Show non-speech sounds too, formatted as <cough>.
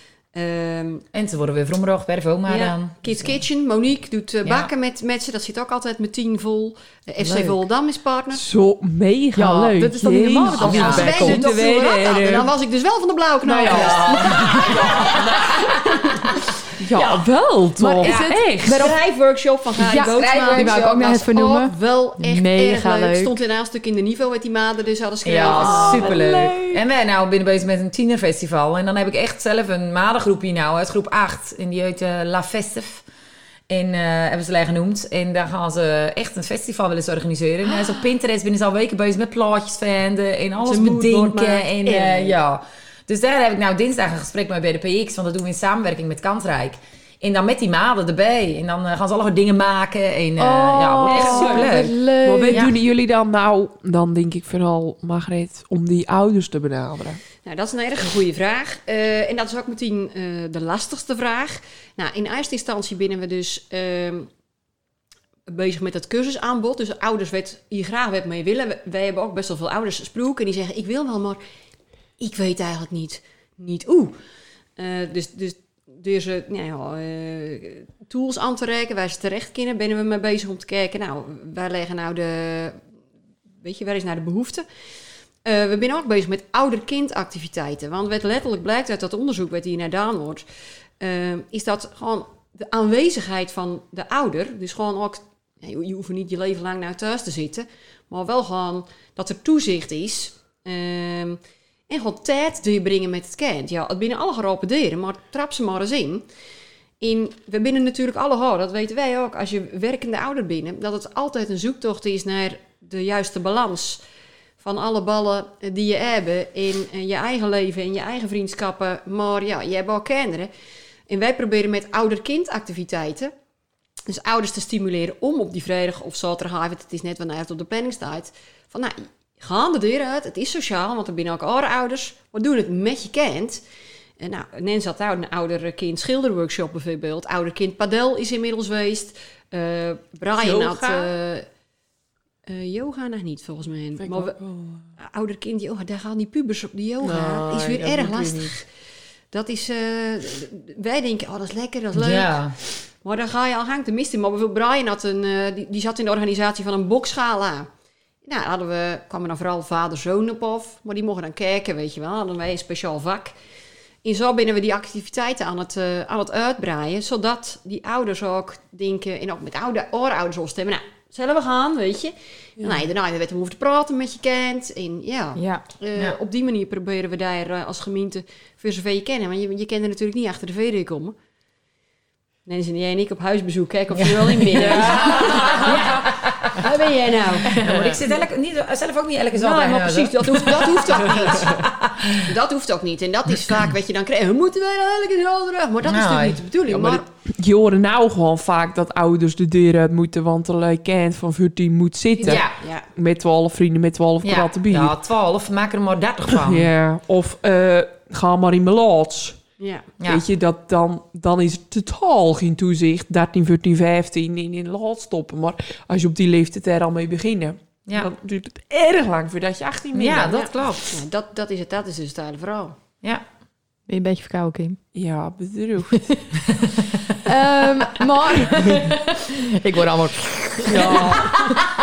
Ehm, En ze worden weer vroeger per Voma Ja. dan. Kids Dus, Kitchen, Monique doet Ja. bakken met, met ze. Dat zit ook altijd met tien vol. FC Leuk. Volendam is partner. Zo mega Ja, leuk. dat is toch niet normaal Jezus, dat Als Ja, ja, bij altijd. er- Dan was ik dus wel van de blauwe knal. Nou ja. <laughs> <laughs> Ja, wel toch? Maar is het- echt? Schrijfworkshop van Gaai Ja, Bootsma. die wou ik ook nog Was even noemen. ook wel echt Mega erg leuk. leuk. Stond weer een stuk in de niveau met die maanden, dus hadden schreven. Ja, Ah, superleuk. leuk. En wij nou binnen bezig met een tienerfestival. En dan heb ik echt zelf een madengroepje nou uit groep 8. En die heet La Festive. En eh, hebben ze alleen genoemd. En daar gaan ze echt een festival willen ze organiseren. En hij is op Pinterest binnen ze al weken bezig met plaatjes vinden. En alles bedenken. En Erg eh, ja. Dus daar heb ik nou dinsdag een gesprek mee bij de PX. Want dat doen we in samenwerking met Kantrijk. En dan met die maden erbij. En dan eh, gaan ze allerlei dingen maken. En eh, ja, wordt echt Oh, superleuk. wat leuk. Maar wat Ja. doen jullie dan nou, dan denk ik vooral, Margreet, om die ouders te benaderen? Nou, dat is een erg goede vraag. Eh, en dat is ook meteen eh, de lastigste vraag. Nou, in eerste instantie binnen we dus ehm, bezig met het cursusaanbod. Dus ouders wat hier graag wat mee willen. Wij hebben ook best wel veel ouders gesproken. En die zeggen, ik wil wel, maar ik weet eigenlijk niet, niet hoe. Eh, dus, dus eh, nou ja, eh, tools aan te reiken waar ze terecht kunnen, ben we mee bezig om te kijken. Nou, waar liggen nou de, weet je, waar is nou de behoefte? Eh, we zijn ook bezig met ouder-kind-activiteiten. Want wat letterlijk blijkt uit dat onderzoek wat hier naar gedaan wordt, is dat gewoon de aanwezigheid van de ouder, dus gewoon ook, je, hoeft niet je leven lang naar thuis te zitten, maar wel gewoon dat er toezicht is. ehm, en gewoon tijd doorbrengen met het kind. Ja, het binnen alle geropen maar trap ze maar eens in. We binnen natuurlijk alle hoor, dat weten wij ook, als je werkende ouder binnen, dat het altijd een zoektocht is naar de juiste balans van alle ballen die je hebben in je eigen leven en je eigen vriendschappen. Maar ja, je hebt ook kinderen. En wij proberen met ouder-kind-activiteiten, dus ouders te stimuleren om op die vrijdag of zaterdagavond, het is net wanneer het op de planning staat, van nou, ga de deur uit, het is sociaal, want er binnen ook andere ouders, maar doen het met je kind. En nou, Nens had daar een ouder-kind schilderworkshop bijvoorbeeld. Ouder-kind padel is inmiddels geweest. Eh Brian Yoga? had... eh, eh, yoga nog niet, volgens mij. Maar we, ouder kind yoga, daar gaan die pubers op die yoga. Nee, is weer dat erg lastig. Dat is, eh, wij denken, oh dat is lekker, dat is leuk. Ja. Maar dan ga je al hangt de mist in. Maar bijvoorbeeld Brian had een, eh, die, die zat in de organisatie van een boksgala. Nou, hadden we, kwamen dan vooral vader-zoon op af. Maar die mochten dan kijken, weet je wel. Hadden wij een speciaal vak. En zo binnen we die activiteiten aan het, eh, aan het uitbreiden. Zodat die ouders ook denken, en ook met oude oorouders al stemmen. Nou, zullen we gaan, weet je. Nou, daarna werd hem over te praten met je kind. En ja, Ja. eh, Ja. op die manier proberen we daar eh, als gemeente voor zover je kennen. Want je, je kent er natuurlijk niet achter de VD komen. Nee, zijn jij en ik op huisbezoek kijken of je er wel in. Ja. <laughs> Waar ben jij nou? <laughs> Ja, maar ik zit elke, niet, zelf ook niet elke zondag Nee, in maar precies, dat hoeft, dat hoeft ook niet. <laughs> Dat hoeft ook niet. En dat is vaak wat je dan krijgt. We moeten wij nou eigenlijk in Helderdag? Maar dat is natuurlijk niet de bedoeling. Ja, maar maar, Je hoort nou gewoon vaak dat ouders de deur uit moeten, want de lui kind van 14 moet zitten. Ja, ja, Met 12 vrienden, met 12 ja. kratten bier. ja, 12, maak er maar 30 van. Ja, Of eh, ga maar in mijn loods. Ja. Weet je, dat dan, dan is het totaal geen toezicht. 13, 14, 15 in in de stoppen. Maar als je op die leeftijd er al mee beginnen, Ja. dan duurt het erg lang voordat je 18 bent. Ja, dat Ja. klopt. Ja, dat, dat is het. Dat is dus hele verhaal. Ja. Ben je een beetje verkouden, Kim? Ja, bedroefd. <laughs> Ehm, maar... <laughs> ik word allemaal... ja. <laughs>